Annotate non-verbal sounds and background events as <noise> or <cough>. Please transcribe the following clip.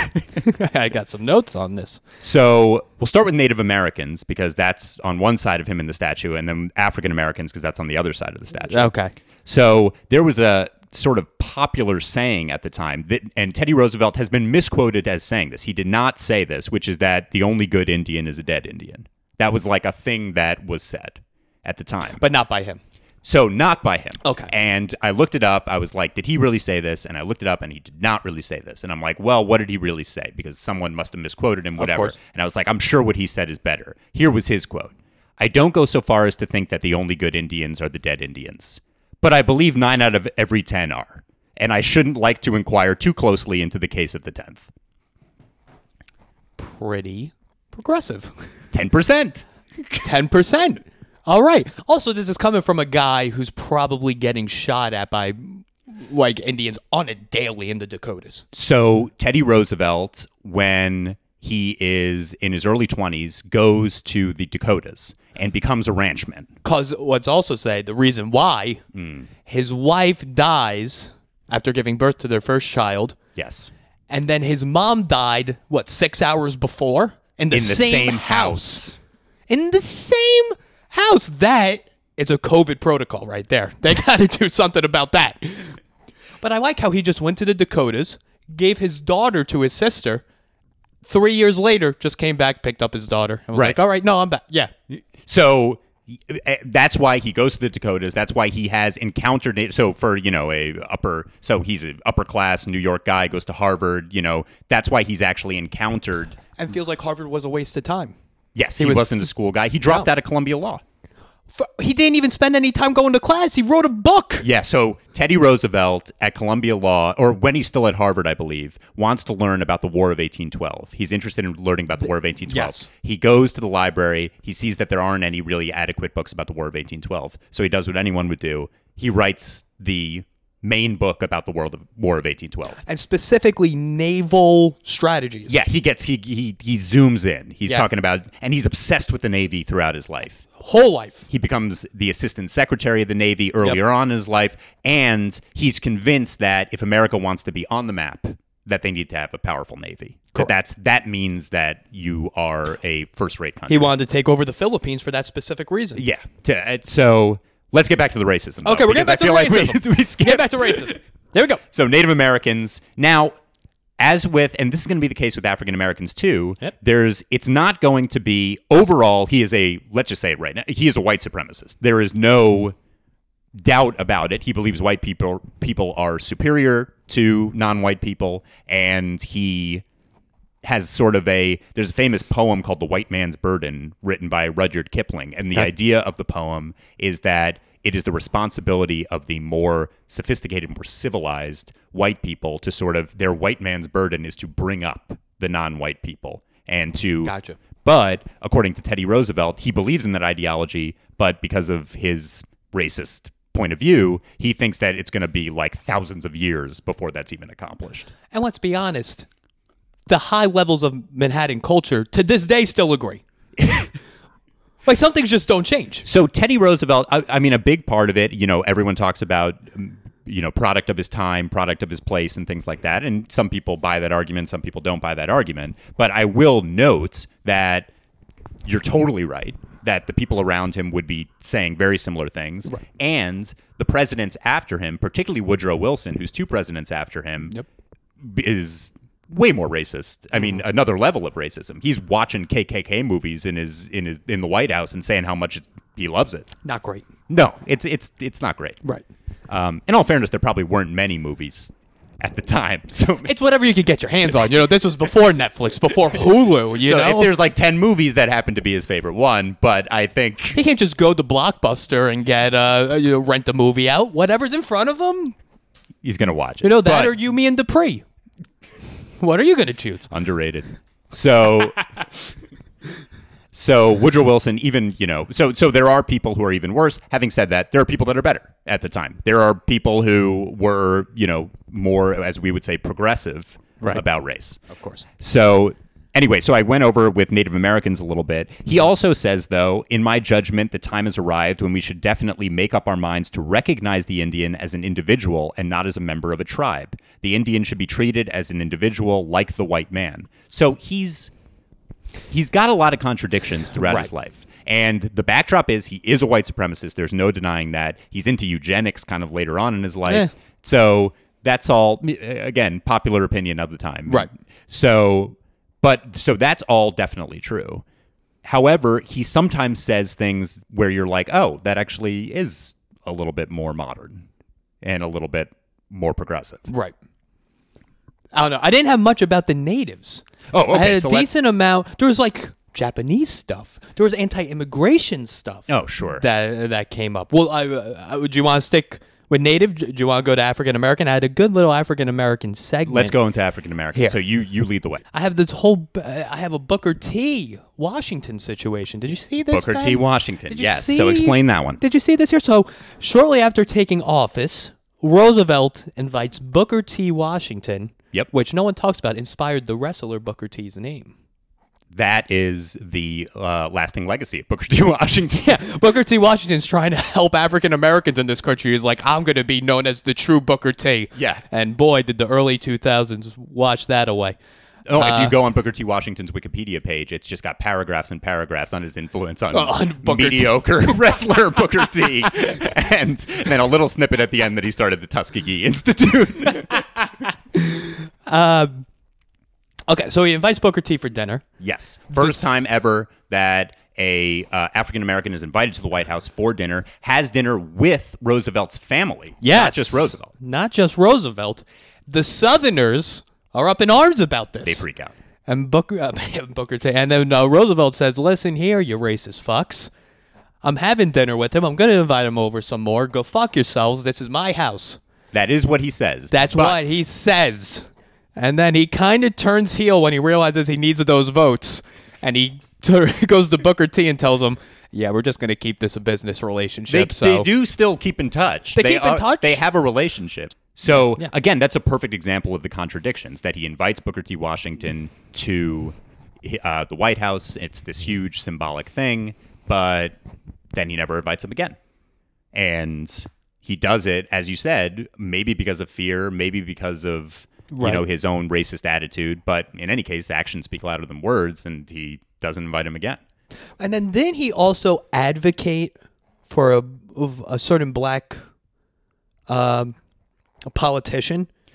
I got some notes on this. So we'll start with Native Americans because that's on one side of him in the statue, and then African Americans because that's on the other side of the statue. Okay. So there was a sort of popular saying at the time, that, and Teddy Roosevelt has been misquoted as saying this. He did not say this, which is that the only good Indian is a dead Indian. That was like a thing that was said at the time. But not by him. So not by him. Okay. And I looked it up. I was like, did he really say this? And I looked it up and he did not really say this. And I'm like, well, what did he really say? Because someone must have misquoted him, whatever. course. And I was like, I'm sure what he said is better. Here was his quote. I don't go so far as to think that the only good Indians are the dead Indians, but I believe nine out of every 10 are. And I shouldn't like to inquire too closely into the case of the 10th. Pretty progressive. <laughs> 10%. 10%. All right. Also, this is coming from a guy who's probably getting shot at by like Indians on a daily in the Dakotas. So Teddy Roosevelt, when he is in his early 20s, goes to the Dakotas and becomes a ranchman. Because what's also said, the reason why his wife dies after giving birth to their first child. Yes. and then his mom died what six hours before in the, In the same, same house. in the same house that is a covid protocol right there they <laughs> gotta do something about that but i like how he just went to the dakotas gave his daughter to his sister three years later just came back picked up his daughter and was Right. like all right no i'm back yeah So eh, that's why he goes to the Dakotas. That's why he has encountered it. So for you know a upper, so he's an upper class New York guy, goes to Harvard. You know that's why he's actually encountered. and feels like harvard was a waste of time Yes, he, was- was, not a school guy. He dropped out of Columbia Law. F- He didn't even spend any time going to class. He wrote a book. Yeah, so Teddy Roosevelt at Columbia Law, or when he's still at Harvard, I believe, wants to learn about the War of 1812. He's interested in learning about the War of 1812. Yes. He goes to the library. He sees that there aren't any really adequate books about the War of 1812. So he does what anyone would do. He writes the main book about the world of War of 1812. And specifically naval strategies. Yeah, he gets he he, he zooms in. He's Yeah. talking about and he's obsessed with the Navy throughout his life. Whole life. he becomes the assistant secretary of the navy earlier on in his life and he's convinced that if america wants to be on the map that they need to have a powerful navy that that's that means that you are a first rate country He wanted to take over the Philippines for that specific reason. yeah To- uh, so let's get back to the racism though, Okay, we're because getting I back to feel racism. like <laughs> we, we skipped- Get back to racism. There we go. so Native Americans now, as with, and this is going to be the case with African Americans too. Yep. There's, it's not going to be overall. He is a, let's just say it right now. He is a white supremacist. There is no doubt about it. He believes white people people are superior to non-white people, and he has sort of a there's a famous poem called The White Man's Burden written by Rudyard Kipling and the idea of the poem is that it is the responsibility of the more sophisticated more civilized white people to sort of their white man's burden is to bring up the non-white people and to Gotcha. but according to Teddy Roosevelt he believes in that ideology but because of his racist point of view he thinks that it's going to be like thousands of years before that's even accomplished And let's be honest, the high levels of Manhattan culture to this day <laughs> still agree. like some things just don't change. So Teddy Roosevelt, I, I mean, a big part of it, you know, everyone talks about, um, you know, product of his time, product of his place, and things like that. And some people buy that argument, some people don't buy that argument. But I will note that you're totally right that the people around him would be saying very similar things. And the presidents after him, particularly Woodrow Wilson, who's two presidents after him, b- is way more racist. I Mm-hmm. mean, another level of racism. He's watching KKK movies in his in his in the White House and saying how much he loves it. Not great. No, it's it's it's not great. Right. Um, in all fairness, there probably weren't many movies at the time. <laughs> So, It's whatever you could get your hands on. You know, this was before <laughs> Netflix, before Hulu, you so know. if there's like ten movies that happen to be his favorite one, but I think he can't just go to Blockbuster and get uh you know, rent a movie out. Whatever's in front of him, he's gonna watch it. you know that But- or you, me, and Dupree. What are you gonna choose? underrated. So so Woodrow Wilson even, you know, so so there are people who are even worse. Having said that, there are people that are better at the time. There are people who were, you know, more as we would say progressive Right. about race. Of course. So anyway, so I went over with Native Americans a little bit. He also says, though, in my judgment, the time has arrived when we should definitely make up our minds to recognize the Indian as an individual and not as a member of a tribe. The Indian should be treated as an individual like the white man. So he's he's got a lot of contradictions throughout his Right. life. And the backdrop is he is a white supremacist. There's no denying that. He's into eugenics kind of later on in his life. Yeah. So that's all again, popular opinion of the time. Right. So but so that's all definitely true. However, he sometimes says things where you're like, "Oh, that actually is a little bit more modern and a little bit more progressive." Right. I don't know. I didn't have much about the natives. Oh, okay, I had a so let's- decent amount. There was like Japanese stuff. There was anti-immigration stuff. Oh, sure. that that came up. Well, I, uh, uh, do you want to stick with native? Do you want to go to African American? I had a good little African American segment. Let's go into African American. Here. So you you lead the way. I have this whole. b- uh, I have a Booker T. Washington situation. Did you see this? Booker T. Ben? Washington. Did you Yes. So see- explain that one. Did you see this here? So shortly after taking office, Roosevelt invites Booker T. Washington. Yep. Which no one talks about. Inspired the wrestler Booker T's name. That is the uh, lasting legacy of Booker T. <laughs> Washington. Yeah, Booker T. Washington's trying to help African Americans in this country. He's like, I'm going to be known as the true Booker T. Yeah. And boy, did the early 2000s wash that away. Oh, if Uh, you go on Booker T. Washington's Wikipedia page, it's just got paragraphs and paragraphs on his influence on, Uh, on Booker T. <laughs> mediocre wrestler Booker T. and then a little snippet at the end that he started the Tuskegee <laughs> Institute. Okay, so he invites Booker T for dinner. yes, first time ever that a uh, African American is invited to the White House for dinner, has dinner with Roosevelt's family. Yes. not just Roosevelt. Not just Roosevelt. The Southerners are up in arms about this. They freak out. <laughs> And Booker, uh, Booker T. And then uh, Roosevelt says, Listen here, you racist fucks. I'm having dinner with him. I'm gonna invite him over some more. Go fuck yourselves. This is my house. That is what he says. That's But what he says. And then he kind of turns heel when he realizes he needs those votes. And he tur <laughs> goes to Booker T and tells him, Yeah, we're just going to keep this a business They, relationship. so they do still keep in touch. They keep in are- touch? They have a relationship. So Yeah. again, that's a perfect example of the contradictions that he invites Booker T. Washington to uh, the White House. It's this huge symbolic thing, but then he never invites him again. And he does it, as you said, maybe because of fear, maybe because of you Right. know his own racist attitude. But in any case, actions speak louder than words, and he doesn't invite him again. And then didn't he also advocate for a, of a certain black um, a politician?